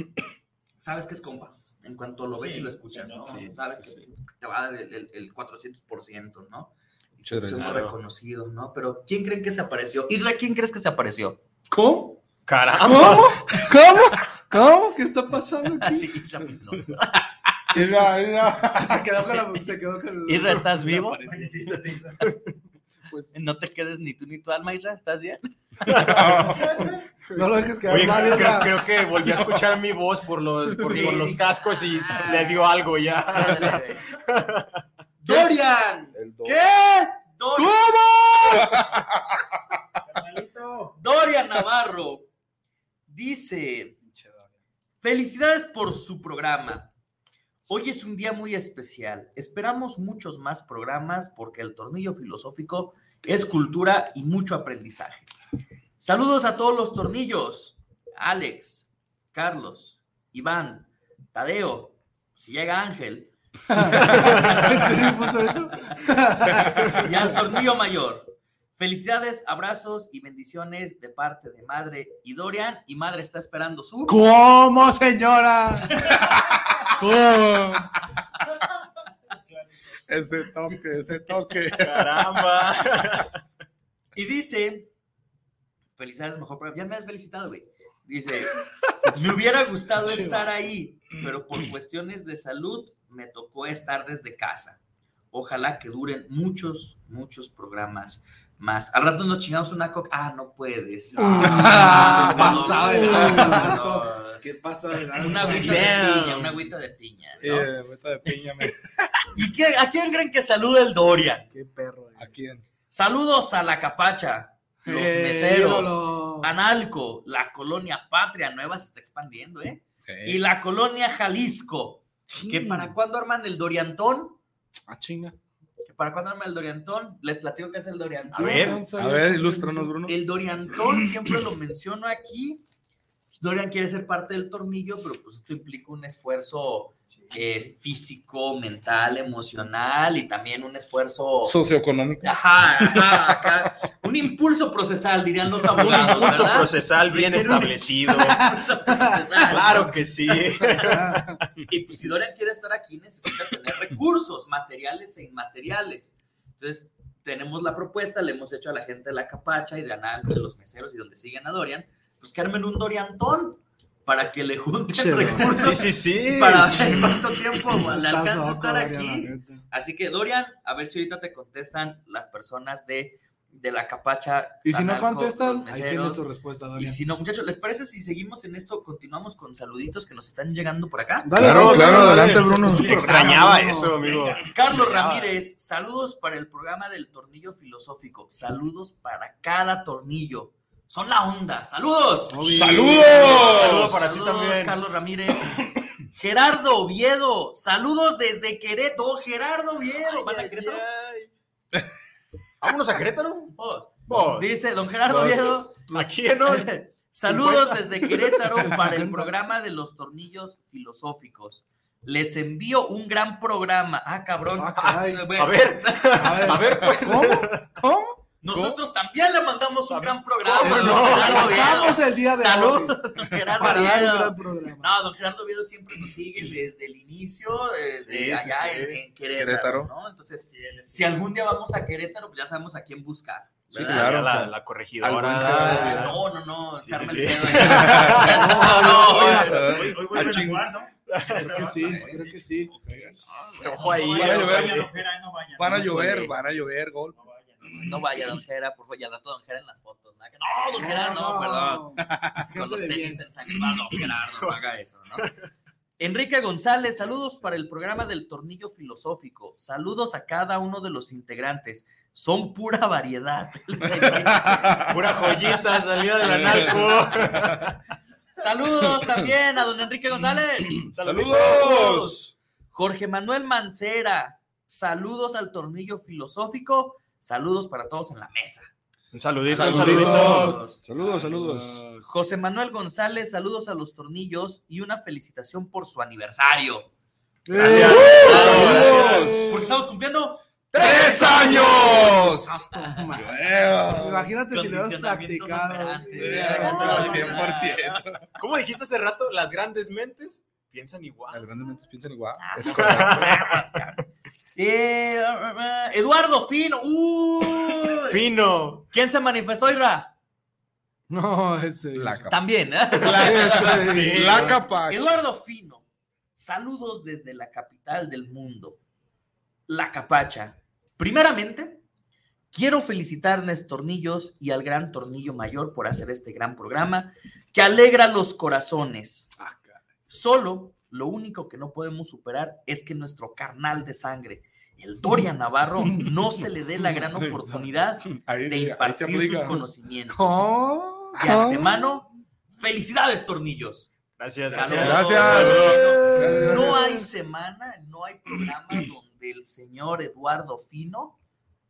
Sabes que es compa. En cuanto lo ves Sí, y lo escuchas, sí, ¿no? O sea, sabes sí, que te va a dar el, el, el 400%, ¿no? Y gracias. reconocido, ¿no? Pero ¿quién creen que se apareció? Isra, ¿quién crees que se apareció? ¿Cómo? Caramba. ¿Cómo? ¿Cómo? ¿Cómo? ¿Qué está pasando aquí? Así, Isra, no. Mira, mira. Se quedó con la. Se quedó con el- Isra, ¿estás vivo? Pues, No te quedes ni tú ni tu alma, Isra, ¿estás bien? no lo dejes quedar Oye, mal. creo, que volví a escuchar mi voz por los, por, Sí. por los cascos y le dio algo ya. ¡Dorian! ¿Qué? ¡Dorian! Carnalito. Dorian Navarro dice: Felicidades por su programa. Hoy es un día muy especial. Esperamos muchos más programas porque el tornillo filosófico es cultura y mucho aprendizaje. Saludos a todos los tornillos. Alex, Carlos, Iván, Tadeo, si llega Ángel, ¿En serio puso eso? y al tornillo mayor. Felicidades, abrazos y bendiciones de parte de madre y Dorian. Y madre está esperando su. ¿Cómo, señora? ¿Cómo? Ese toque, ese toque. Caramba. Y dice, felicidades, mejor programa. Ya me has felicitado, güey. Dice, me hubiera gustado estar ahí, pero por cuestiones de salud me tocó estar desde casa. Ojalá que duren muchos, muchos programas más. Al rato nos chingamos una coca. Ah, no puedes. Ah, no, pasado ¿Qué pasa? Una agüita de piña, una agüita de piña. ¿no? Vete de piña, me- ¿Y qué- a quién creen que saluda el Dorian? Qué perro. ¿A quién? Saludos a la capacha, los Eh, meseros, ídolo. Analco, la colonia Patria Nueva se está expandiendo, ¿eh? Y la colonia Jalisco. ¿Que para cuándo arman el Doriantón? Ah, chinga. ¿Que para cuándo arman el Doriantón? Les platico qué es el Doriantón. A ver, A ver, ilústranos, Bruno. El Doriantón siempre lo menciono aquí. Dorian quiere ser parte del tornillo, pero pues esto implica un esfuerzo eh, físico, mental, emocional y también un esfuerzo. Socioeconómico. Ajá, ajá, acá. Un impulso procesal, dirían los Un abogados. impulso ¿verdad? procesal bien un establecido. impulso procesal. Claro que sí. Y pues si Dorian quiere estar aquí, necesita tener recursos materiales e inmateriales. Entonces, tenemos la propuesta, le hemos hecho a la gente de la capacha y de Anal, de los meseros y donde siguen a Dorian, pues que armen un Doriantón para que le junten recursos Sí, sí, sí. para ver cuánto tiempo le alcanza a estar aquí. Así que, Dorian, a ver si ahorita te contestan las personas de, de la capacha. Y si no contestan, ahí meseros. tu respuesta, Y Dorian. si no, muchachos, ¿les parece si seguimos en esto? Continuamos con saluditos que nos están llegando por acá. Dale, Claro, dale, claro, dale, adelante. Bruno. Tu programa, Extrañaba Bruno. eso, amigo. Carlos Extrañaba. Ramírez, saludos para el programa del tornillo filosófico. Saludos para cada tornillo. Son la onda. Saludos. Obi. ¡Saludos! Saludos para ti también. Carlos Ramírez. Gerardo Oviedo, saludos desde Querétaro. Gerardo Oviedo, ¿van a Querétaro? Vámonos a Querétaro. Oh. Dice don Gerardo. Oviedo. Aquí en hoy. Saludos desde Querétaro para el programa de los tornillos filosóficos. Les envío un gran programa. Ah, cabrón. Ah, caray. Bueno, A ver, A ver, a ver, pues. ¿cómo? ¿Cómo? Nosotros también le mandamos un gran programa. ¿Cómo don no? Oviedo. Pasamos el día de hoy Saludos, don Gerardo para dar un Oviedo. gran programa. No, don Gerardo Oviedo siempre nos sigue desde el inicio, eh, Sí, de sí, allá sí. En, en Querétaro, Querétaro. ¿no? Entonces, si algún día vamos a Querétaro, pues ya sabemos a quién buscar. Sí, claro. la, la corregidora. Ah, no, no, no, se arma el pedo. No, no, Hoy, hoy vuelven a ching. jugar, ¿no? Creo que sí, creo que sí. Ojo ahí. Van a. No no a llover, van a llover, gol. No no vaya Don Jera, por favor, ya dato Don Jera en las fotos. ¿no? No, Don Jera, no, perdón. Gente Con los tenis ensangrentados, no, Gerardo, no haga eso, ¿no? Enrique González, saludos para el programa del Tornillo Filosófico. Saludos a cada uno de los integrantes. Son pura variedad. Pura joyita salida del analco. Saludos también a don Enrique González. ¡Saludos! Jorge Manuel Mancera, saludos al Tornillo Filosófico. Saludos para todos en la mesa. Un saludito, un Saluditos. saludito. Saludos, saludos. José Manuel González, saludos a los tornillos y una felicitación por su aniversario. Gracias. ¡Eh! Saludos. Porque estamos cumpliendo ¡Tres años! Imagínate si lo hubieras practicado. operantes. Yeah, 100%. ¿Cómo dijiste hace rato? Las grandes mentes piensan Las igual. grandes mentes piensan igual. Ah. Eh, Eduardo Fino. Uy. Fino. ¿Quién se manifestó, Ira? No, ese. La capa. También, ¿eh? Ese. Sí. La capa. Eduardo Fino, saludos desde la capital del mundo, La Capacha. Primeramente, quiero felicitar a Nes Tornillos y al Gran Tornillo Mayor por hacer este gran programa que alegra los corazones. Ah. Solo lo único que no podemos superar es que nuestro carnal de sangre, el Dorian Navarro, no se le dé la gran oportunidad de se impartir sus conocimientos. De antemano, felicidades, Tornillos. Gracias, gracias. Gracias. No hay semana, no hay programa donde el señor Eduardo Fino